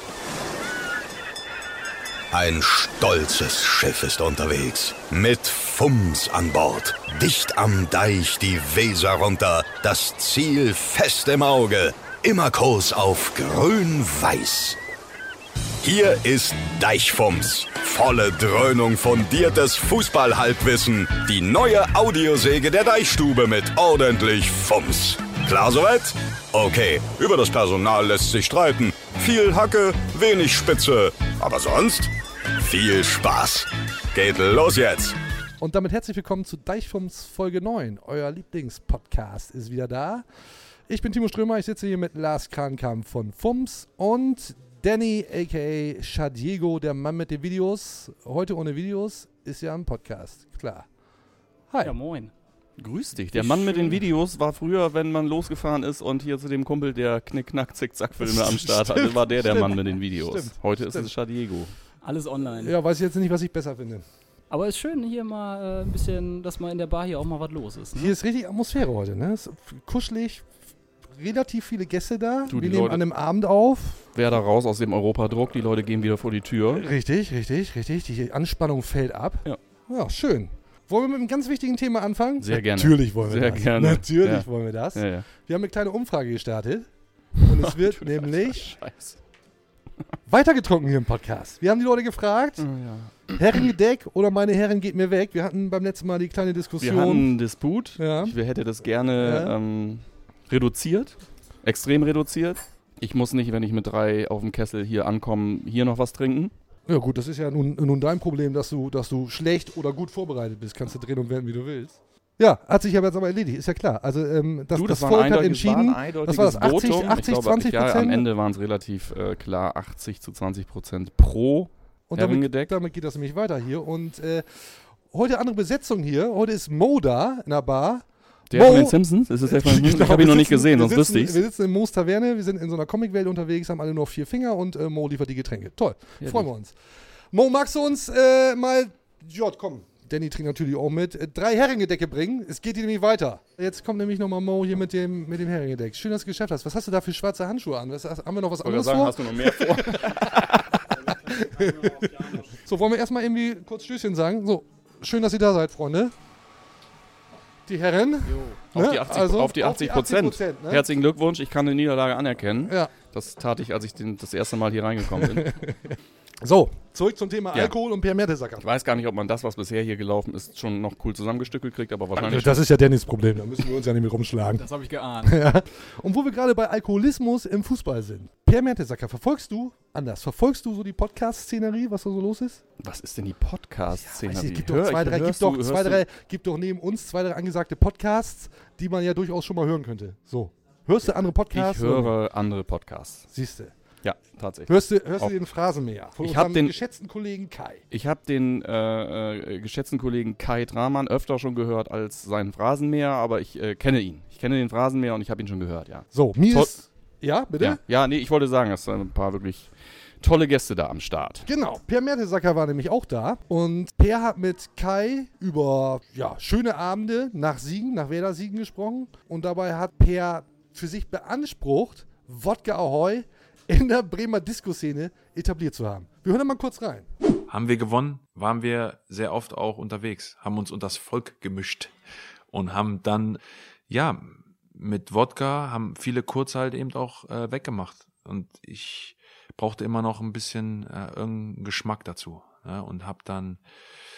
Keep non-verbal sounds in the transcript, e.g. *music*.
Ein stolzes Schiff ist unterwegs. Mit Fums an Bord. Dicht am Deich die Weser runter. Das Ziel fest im Auge. Immer Kurs auf Grün-Weiß. Hier ist Deichfumms. Volle Dröhnung fundiertes Fußballhalbwissen. Die neue Audiosäge der Deichstube mit ordentlich Fumms. Klar soweit? Okay, über das Personal lässt sich streiten. Viel Hacke, wenig Spitze. Aber sonst viel Spaß. Geht los jetzt. *laughs* Und damit herzlich willkommen zu Deichfumms Folge 9. Euer Lieblingspodcast ist wieder da. Ich bin Timo Strömer, ich sitze hier mit Lars Kahnkamp von Fums und Danny aka Shadiego, der Mann mit den Videos. Heute ohne Videos ist ja ein Podcast, klar. Hi. Ja, moin. Grüß dich. Der Mann mit den Videos war früher, wenn man losgefahren ist und hier zu dem Kumpel, der Knick-Knack-Zick-Zack-Filme am Start hatte, war der der Mann mit den Videos. Stimmt, Heute ist stimmt. es Shadiego. Alles online. Ja, weiß ich jetzt nicht, was ich besser finde. Aber ist schön hier mal äh, ein bisschen, dass mal in der Bar hier auch mal was los ist. Ne? Hier ist richtig Atmosphäre heute, ne? Ist kuschelig, relativ viele Gäste da. Du, Wir die nehmen Leute- an einem Abend auf. Wer da raus aus dem Europa-Druck, die Leute gehen wieder vor die Tür. Richtig, richtig, richtig. Die Anspannung fällt ab. Ja. Ja, schön. Wollen wir mit einem ganz wichtigen Thema anfangen? Sehr gerne. Natürlich wollen wir Sehr das. gerne. Natürlich Ja. wollen wir das. Ja, ja. Wir haben eine kleine Umfrage *laughs* gestartet. Und es wird nämlich Scheiße. weitergetrunken hier im Podcast. Wir haben die Leute gefragt, Mhm. Herrengedeck oder meine Herren geht mir weg. Wir hatten beim letzten Mal die kleine Wir Diskussion. hatten einen Disput. Ja. Ich hätte das gerne Ja. ähm, reduziert, extrem reduziert. Ich muss nicht, wenn ich mit drei auf dem Kessel hier ankomme, hier noch was trinken. ja gut, das ist ja nun, nun dein Problem, dass du, dass du schlecht oder gut vorbereitet bist. Kannst du drehen und wenden, wie du willst. Ja, hat sich aber jetzt aber erledigt, ist ja klar. Also ähm, das, Du, das, war ein Volk hat eindeutiges- war ein entschieden. eindeutiges war das, 80, Votum. 80, ich glaube, 20 ja, Am Prozent? Ende waren es relativ äh, klar 80 zu 20 Prozent pro Und damit, Herrengedeck. damit geht das nämlich weiter hier. Und äh, heute andere Besetzung hier. Heute ist Mo da in der Bar. Der Mo- von den Simpsons? Ist das *laughs* der von den Simpsons? Genau, Ich habe ihn wir noch nicht sitzen- gesehen, wir sonst wüsste sitzen- ich's. Wir sitzen in Moos Taverne, wir sind in so einer Comicwelt unterwegs, haben alle nur vier Finger und äh, Mo liefert die Getränke. Toll, Herrlich. freuen wir uns. Mo, magst du uns äh, mal, ja, komm, Danny trinkt natürlich auch mit, äh, drei Herringedecke bringen? Es geht dir nämlich weiter. Jetzt kommt nämlich nochmal Mo hier mit dem, mit dem Herringedeck. Schön, dass du es geschafft hast. Was hast du da für schwarze Handschuhe an? Was, hast- haben wir noch was anderes vor? du noch mehr vor? So, wollen wir erstmal irgendwie kurz Stößchen sagen? So, schön, dass ihr da seid, Freunde. Die Herren. Auf Ne? die 80, Also, auf die 80 Prozent. ne? Herzlichen Glückwunsch, ich kann die Niederlage anerkennen. Ja. Das tat ich, als ich den, das erste Mal hier reingekommen bin. So, zurück zum Thema Ja. Alkohol und Pierre Mertesacker. Ich weiß gar nicht, ob man das, was bisher hier gelaufen ist, schon noch cool zusammengestückelt kriegt, aber Also, wahrscheinlich. das ist ja Dennis Problem, da müssen wir uns ja nicht mit rumschlagen. Das habe ich geahnt. Und wo wir gerade bei Alkoholismus im Fußball sind. Per Mertesacker, verfolgst du, anders, verfolgst du so die Podcast-Szenerie, was da so los ist? was ist denn die Podcast-Szene? Weiß Wie? nicht, gibt Hör- doch, zwei, ich- drei, hörst gibt, du- doch hörst zwei, du- drei, gibt doch neben uns zwei, drei angesagte Podcasts, die man ja durchaus schon mal hören könnte. So. Hörst du andere Podcasts? Ich höre andere Podcasts. Siehst du. Ja, tatsächlich. Hörst du, hörst du Auf- den Phrasenmäher von Ich hab unserem den- geschätzten Kollegen Kai? Ich habe den äh, äh, geschätzten Kollegen Kai Dramann öfter schon gehört als seinen Phrasenmäher, aber ich äh, kenne ihn. Ich kenne den Phrasenmäher und ich habe ihn schon gehört, ja. So, mir Toll- ist... Ja, bitte? Ja, ja nee, ich wollte sagen, es sind ein paar wirklich tolle Gäste da am Start. Genau, Per Mertesacker war nämlich auch da und Per hat mit Kai über ja, schöne Abende nach Siegen, nach Werder Siegen gesprochen und dabei hat Per für sich beansprucht, Wodka Ahoy in der Bremer Disco-Szene etabliert zu haben. Wir hören da mal kurz rein. haben wir gewonnen, waren wir sehr oft auch unterwegs, haben uns unters Volk gemischt und haben dann, ja, mit Wodka haben viele Kurz halt eben auch äh, weggemacht. Und ich brauchte immer noch ein bisschen äh, irgendeinen Geschmack dazu. Ne? Und habe dann,